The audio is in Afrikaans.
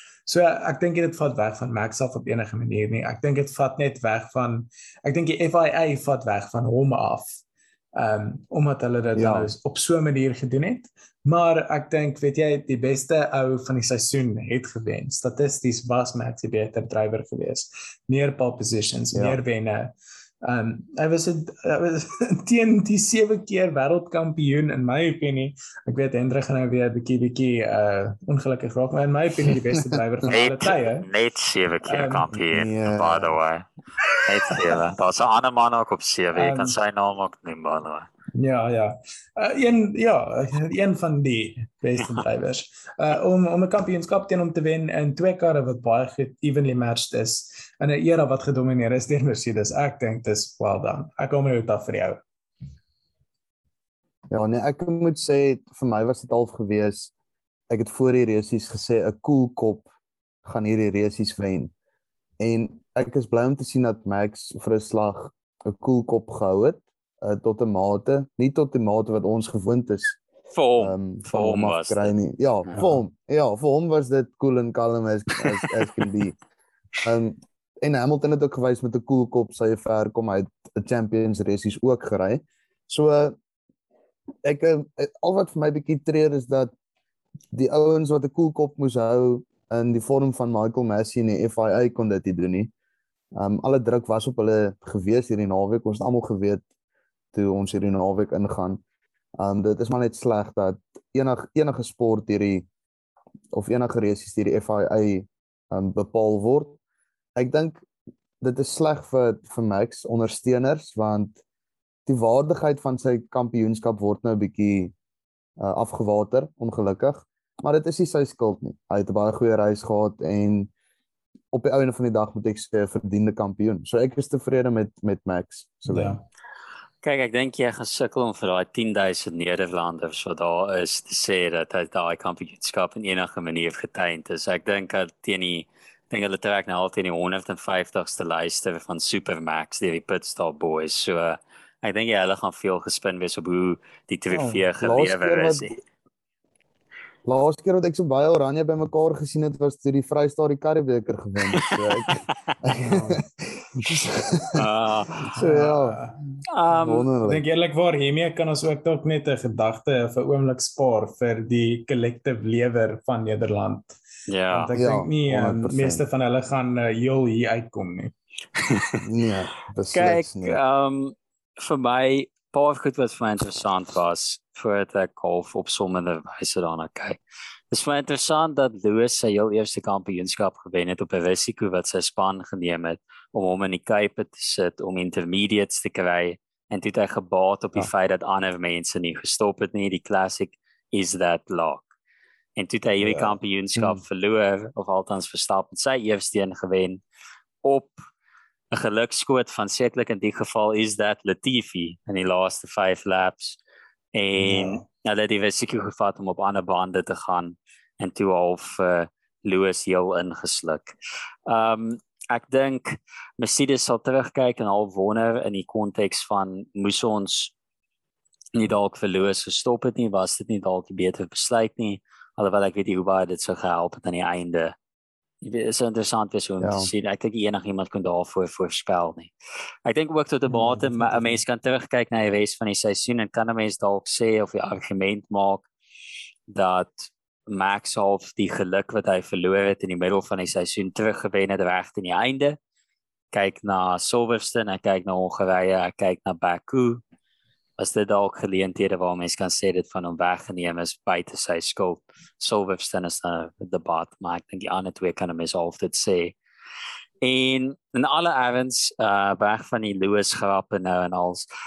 So ek dink dit vat weg van Max af op enige manier nie. Ek dink dit vat net weg van ek dink die FIA vat weg van hom af. Ehm um, omdat hulle dit ja. nou op so 'n manier gedoen het. Maar ek dink, weet jy, die beste ou van die seisoen het gewen. Statisties was Max die beter drywer gewees. Meer pole positions, ja. meer wenne. Ehm um, hy was 'n teen die sewe keer wêreldkampioen in my opinie. Ek weet Hendrik gaan nou weer 'n bietjie bietjie uh ongelukkig raak, maar in my opinie die beste drywer van alle tye. Net sewe keer um, kampioen yeah. by the way. Net sewe. Daar's 'n ander man ook op sewe. Ek um, kan sy naam ook noem by the way. Ja, ja. Uh, een ja, een van die beste drivers. Uh om om 'n kampioenskap teen hom te wen in twee karre wat baie goed evenly matched is in 'n era wat gedomeineer is deur Mercedes. Ek dink dis well done. Ek kom met dit vir jou. Ja, nee, ek moet sê vir my was dit half gewees. Ek het voor die resies gesê 'n cool kop gaan hierdie resies wen. En ek is bly om te sien dat Max vir 'n slag 'n cool kop gehou het uh, tot 'n mate, nie tot 'n mate wat ons gewoond is vir hom um, vir hom was kry nie. Ja, ja, vir hom. Ja, vir hom was dit cool en calm as as as can be. Um en Hamilton het ook gewys met 'n cool kop sy ver kom uit 'n Champions races ook gery. So ek eh, al wat vir my bietjie treur is dat die ouens wat 'n cool kop moes hou in die vorm van Michael Massey en die FIA kon dit nie doen nie. Um alle druk was op hulle gewees hierdie naweek. Ons het almal geweet toe ons hierdie naweek ingaan. Um dit is maar net sleg dat enig enige sport hierdie of enige race hierdie FIA um bepaal word. Ek dink dit is sleg vir vir Max ondersteuners want die waardigheid van sy kampioenskap word nou 'n bietjie uh, afgewater ongelukkig. Maar dit is nie sy skuld nie. Hy het 'n baie goeie reis gehad en op die einde van die dag moet ek sê verdiende kampioen. So ek is tevrede met met Max. So ja. Kyk, ek dink jy gaan sukkel om vir daai 10000 Nederlanders wat daar is te sê dat hy daai kampioenskap in enige manier getuig het. Ek dink dat teen die dink hulle trek nou altyd die 150ste luister van Supermax deur die Pitstop Boys. So uh, ek dink ja, hulle gaan veel gespin wees op hoe die trofee oh, gelewer is. Wat, Laaste keer wat ek so baie oranje bymekaar gesien het was toe die Vrystaat die Karibeker gewen het. So ek Ah. so ja. Um ek dink eerlikwaar hiermee kan ons ook dalk net 'n gedagte of 'n oomblik spaar vir die collective lewer van Nederland. Ja. Want ek ja, dink nie um, meeste van hulle gaan uh, heel hier uitkom nie. nee, beslis nie. Kyk, um vir my paar goed wat vir my interessant was voordat ek golf op sommende wyse daarna kyk. Dit is baie interessant dat Lewis sy heel eerste kampioenskap gewen het op 'n risiko wat sy span geneem het om hom in die Cape te sit om intermediates te kry en dit het gebaat op die ja. feit dat ander mense nie gestop het nie. Die classic is that lock. En toe hy hierdie ja. kampioenskap hmm. verloor of althans verstap met sy eerste een gewen op 'n gelukskoot van sekerlik in die geval is that Latifi in die laaste 5 laps en ja. hulle het die risiko gevat om op ander bande te gaan en toe half uh, Lewis heel ingesluk. Um ek dink Mercedes sal terugkyk en al wonder in die konteks van moes ons nie dalk vir Lewis gestop het nie, was dit nie dalk 'n beter besluit nie, alhoewel ek weet nie hoe baie dit sou gehelp het aan die einde Dit is interessant wees om ja. te sien. Ek dink enigiemand kan daarvoor voorspel nie. Ek dink ook tot 'n hmm, mate 'n mens kan terugkyk na die res van die seisoen en kan 'n mens dalk sê of die argument maak dat Max half die geluk wat hy verloor het in die middel van die seisoen teruggewen het reg teen die einde. Kyk na Silverstone, kyk na Hongarye, kyk na Baku as dit dalk geleenthede waar mense kan sê dit van hom weggeneem is buite sy skuld. Silverstone is 'n debat, maar ek dink die ander twee kan hom self dit sê. En in alle events uh weg van die Lewis grappe nou en als